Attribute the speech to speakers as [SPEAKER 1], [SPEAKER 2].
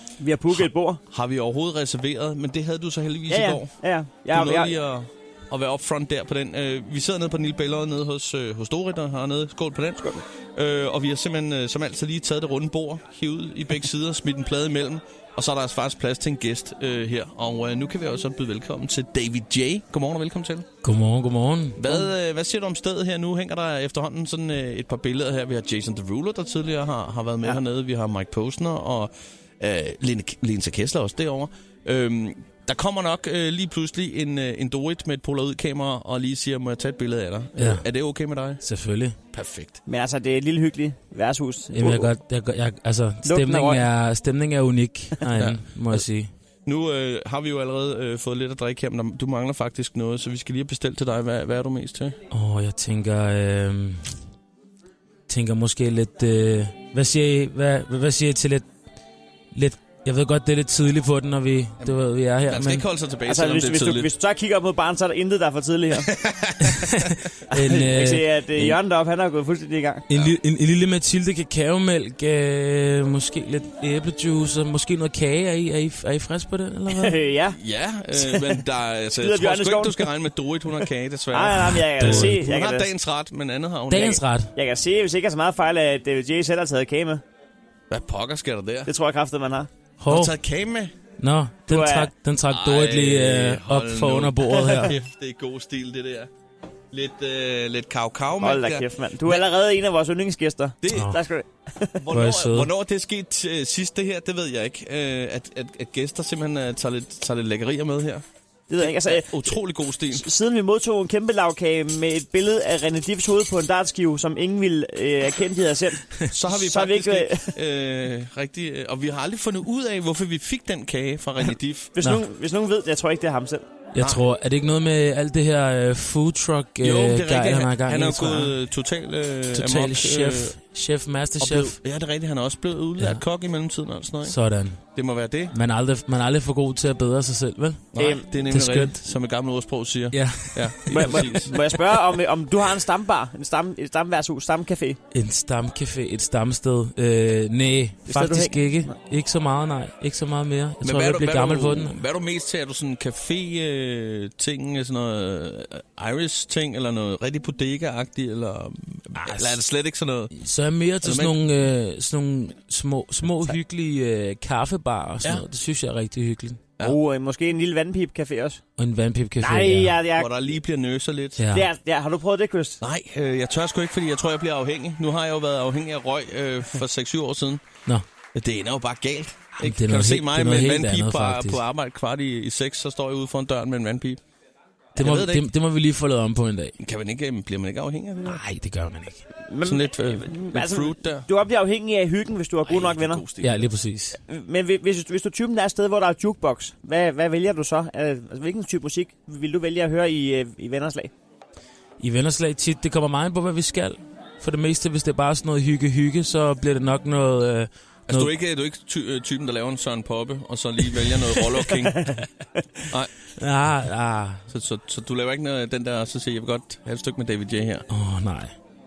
[SPEAKER 1] Vi har booket et bord.
[SPEAKER 2] Har vi overhovedet reserveret? Men det havde du så heldigvis
[SPEAKER 1] Ja,
[SPEAKER 2] i
[SPEAKER 1] ja.
[SPEAKER 2] går.
[SPEAKER 1] Ja, ja.
[SPEAKER 2] Ja,
[SPEAKER 1] Ja,
[SPEAKER 2] du nåede
[SPEAKER 1] ja.
[SPEAKER 2] lige at, at være upfront der på den. Øh, vi sidder nede på den lille billede nede hos, øh, hos Dorit, der hernede. Skål på den. Øh, og vi har simpelthen, øh, som altid, lige taget det runde bord, hivet i begge sider, smidt en plade imellem. Og så er der altså faktisk plads til en gæst øh, her. Og øh, nu kan vi også byde velkommen til David J. Godmorgen og velkommen til.
[SPEAKER 3] Godmorgen, godmorgen.
[SPEAKER 2] Hvad, øh, hvad siger du om stedet her nu? Hænger der efterhånden sådan øh, et par billeder her? Vi har Jason Derulo, der tidligere har, har været med ja. hernede. Vi har Mike Posner og øh, Lene, Lene Kessler også derovre. Øhm, der kommer nok øh, lige pludselig en, øh, en Dorit med et polaroid-kamera og lige siger, må jeg tage et billede af dig?
[SPEAKER 3] Ja.
[SPEAKER 2] Øh, Er det okay med dig?
[SPEAKER 3] Selvfølgelig.
[SPEAKER 2] Perfekt.
[SPEAKER 1] Men altså, det er et lille hyggeligt værtshus.
[SPEAKER 3] Jamen, jeg godt, jeg, jeg, altså,
[SPEAKER 1] af
[SPEAKER 3] stemningen
[SPEAKER 1] røg.
[SPEAKER 3] er, stemningen er unik herinde, ja. må jeg sige.
[SPEAKER 2] Nu øh, har vi jo allerede øh, fået lidt at drikke her, men der- du mangler faktisk noget, så vi skal lige have bestilt til dig. Hvad, hvad er du mest til?
[SPEAKER 3] Åh, oh, jeg tænker, øh, tænker måske lidt, øh, hvad, siger I, hvad, hvad, hvad siger I til lidt, lidt, jeg ved godt, det er lidt tidligt på den, når vi, du ved, vi er her.
[SPEAKER 2] man skal ikke holde sig tilbage,
[SPEAKER 1] Altså, hvis, hvis, du, hvis du så kigger op mod barnet, så er der intet, der er for tidligt her. jeg
[SPEAKER 3] En,
[SPEAKER 1] kan
[SPEAKER 3] øh,
[SPEAKER 1] se, at øh,
[SPEAKER 3] en-
[SPEAKER 1] Jørgen deroppe, han har gået fuldstændig i gang.
[SPEAKER 3] En, li- en, en lille Mathilde kakaomælk, øh, måske lidt æblejuice, og måske noget kage. Er I, er I, er I frisk på den, eller hvad?
[SPEAKER 1] ja.
[SPEAKER 2] Ja, øh, men der, er- altså,
[SPEAKER 3] Skider
[SPEAKER 2] jeg tror
[SPEAKER 3] Bjørn i
[SPEAKER 2] sgu ikke,
[SPEAKER 3] skoven?
[SPEAKER 2] du skal regne med Dorit, hun har kage, desværre.
[SPEAKER 1] Nej, nej, men jeg kan da
[SPEAKER 2] Dorit.
[SPEAKER 1] se-
[SPEAKER 2] Hun
[SPEAKER 1] jeg kan da-
[SPEAKER 2] har dagens ret, men andet har hun
[SPEAKER 3] Dagens
[SPEAKER 2] ikke.
[SPEAKER 3] ret.
[SPEAKER 1] Jeg kan se, hvis ikke er så meget fejl, at David J. selv har taget kage med.
[SPEAKER 2] Hvad pokker sker der der?
[SPEAKER 1] Det tror jeg kraftigt, man har.
[SPEAKER 3] Hov. Har du
[SPEAKER 2] taget kage med?
[SPEAKER 3] Nå, den
[SPEAKER 1] Du er-
[SPEAKER 3] trak, den trak Dorit lige øh, op
[SPEAKER 2] hold
[SPEAKER 3] for
[SPEAKER 2] nu.
[SPEAKER 3] under bordet her.
[SPEAKER 2] Kæft, det er god stil, det der. Lidt, øh, lidt kav
[SPEAKER 1] Hold da kæft, mand. Du er allerede en af vores yndlingsgæster.
[SPEAKER 2] Det- Nå.
[SPEAKER 1] Tak skal du
[SPEAKER 3] Hvor er I
[SPEAKER 2] Hvornår,
[SPEAKER 3] søde.
[SPEAKER 2] hvornår det er sket øh, sidst, det her, det ved jeg ikke. Øh, at, at, at gæster simpelthen øh, tager, lidt, tager lidt lækkerier med her.
[SPEAKER 1] Det ved jeg ikke. Altså, øh,
[SPEAKER 2] Utrolig god stil.
[SPEAKER 1] siden vi modtog en kæmpe lavkage med et billede af René Diffs hoved på en dartskive, som ingen ville øh, erkende, de havde sendt.
[SPEAKER 2] Så har vi
[SPEAKER 1] så
[SPEAKER 2] faktisk
[SPEAKER 1] ikke, øh,
[SPEAKER 2] ikke, øh, rigtig... Øh, og vi har aldrig fundet ud af, hvorfor vi fik den kage fra René Diff.
[SPEAKER 1] Hvis, nogen, hvis nogen ved det, jeg tror ikke, det er ham selv.
[SPEAKER 3] Jeg tror, er det ikke noget med alt det her øh, food truck, øh,
[SPEAKER 2] Ah. Jo, det er
[SPEAKER 3] gej,
[SPEAKER 2] rigtigt.
[SPEAKER 3] han har gang i?
[SPEAKER 2] han er
[SPEAKER 3] tror jeg?
[SPEAKER 2] gået øh, total øh,
[SPEAKER 3] Total
[SPEAKER 2] amok,
[SPEAKER 3] chef. Chef,
[SPEAKER 2] Og blev,
[SPEAKER 3] masterchef.
[SPEAKER 2] ja, det er rigtigt. Han er også blevet udlært ja. kok i mellemtiden og sådan noget. ikke?
[SPEAKER 3] Sådan.
[SPEAKER 2] Det må være det.
[SPEAKER 3] Man er, aldrig, man er aldrig for god til at bedre sig selv, vel?
[SPEAKER 2] Nej, det er nemlig
[SPEAKER 3] det er skønt.
[SPEAKER 2] rigtigt, som et gammelt ordsprog siger.
[SPEAKER 3] Ja.
[SPEAKER 2] ja
[SPEAKER 1] Må,
[SPEAKER 2] lige
[SPEAKER 1] jeg- må,
[SPEAKER 2] præcis.
[SPEAKER 1] må jeg spørge, om, om du har en stambar? En stam, et stamværshus, stamcafé?
[SPEAKER 3] En stamcafé, et stamsted. Øh, nej,
[SPEAKER 1] du
[SPEAKER 3] faktisk
[SPEAKER 1] hæng-
[SPEAKER 3] ikke. Ikke så meget, nej. Ikke så meget mere. Jeg
[SPEAKER 2] Men
[SPEAKER 3] tror,
[SPEAKER 2] hvad er
[SPEAKER 3] jeg
[SPEAKER 2] du-
[SPEAKER 3] bliver
[SPEAKER 2] hvad er
[SPEAKER 3] gammel
[SPEAKER 2] du-
[SPEAKER 3] på den.
[SPEAKER 2] Hvad er du mest til? Er du sådan café-ting, sådan noget øh, Iris-ting, eller noget rigtig bodega-agtigt, eller, eller er det slet ikke sådan noget?
[SPEAKER 3] Så er jeg mere til
[SPEAKER 2] Er du
[SPEAKER 3] sådan
[SPEAKER 2] med?
[SPEAKER 3] nogle, øh, sådan nogle små, små hyggelige øh, kaffebarer og sådan
[SPEAKER 1] Ja.
[SPEAKER 3] ja. noget. Det synes jeg er rigtig hyggeligt.
[SPEAKER 1] Ja. Og øh, måske en lille vandpipcafé også?
[SPEAKER 3] Og en vandpipcafé.
[SPEAKER 1] Nej,
[SPEAKER 3] ja.
[SPEAKER 1] jeg... jeg
[SPEAKER 2] Hvor der lige bliver nøser lidt.
[SPEAKER 3] Ja.
[SPEAKER 1] der, der, har du prøvet det, Chris?
[SPEAKER 2] Nej, øh, jeg tør sgu ikke, fordi jeg tror, jeg bliver afhængig. Nu har jeg jo været afhængig af røg øh, for 6-7 år siden.
[SPEAKER 3] Nå.
[SPEAKER 2] Det ender jo bare galt. Ikke?
[SPEAKER 3] det er
[SPEAKER 2] Kan du
[SPEAKER 3] noget
[SPEAKER 2] se
[SPEAKER 3] helt- det er
[SPEAKER 2] mig
[SPEAKER 3] noget
[SPEAKER 2] med en
[SPEAKER 3] helt andet,
[SPEAKER 2] vandpip på,
[SPEAKER 3] faktisk.
[SPEAKER 2] på arbejde kvart i, i 6, så står jeg ude foran døren med en vandpip.
[SPEAKER 3] Det
[SPEAKER 2] Jeg
[SPEAKER 3] må,
[SPEAKER 2] ved
[SPEAKER 3] det,
[SPEAKER 2] det
[SPEAKER 3] det,
[SPEAKER 2] ikke.
[SPEAKER 3] må vi lige få lavet om på en dag.
[SPEAKER 2] Kan man ikke, øh, bliver man ikke afhængig af det?
[SPEAKER 3] Nej, det gør man ikke.
[SPEAKER 1] Men-
[SPEAKER 2] Sådan lidt, øh, lidt fruit der.
[SPEAKER 1] Mm, altså, Du bliver afhængig af hyggen, hvis du har gode nok venner.
[SPEAKER 3] Ja, lige præcis.
[SPEAKER 1] Men hvis, hvis, hvis du er typen der er et sted, hvor der er jukebox, hvad, hvad vælger du så? Øh, Altså, hvilken type musik vil du vælge at høre i, øh, i vennerslag?
[SPEAKER 3] I vennerslag tit, det kommer meget an på, hvad vi skal. For det meste, hvis det er bare sådan noget hygge-hygge, så bliver det nok noget... Øh,
[SPEAKER 2] Altså, du er ikke, du er ikke ty- øh, typen, der laver en Søren Poppe, og så lige vælger noget Roller King. Nej.
[SPEAKER 3] Ah, ah.
[SPEAKER 2] Så, så, så du laver ikke noget af den der, og så siger jeg, vil godt have et stykke med David J. her.
[SPEAKER 3] Åh, oh, nej.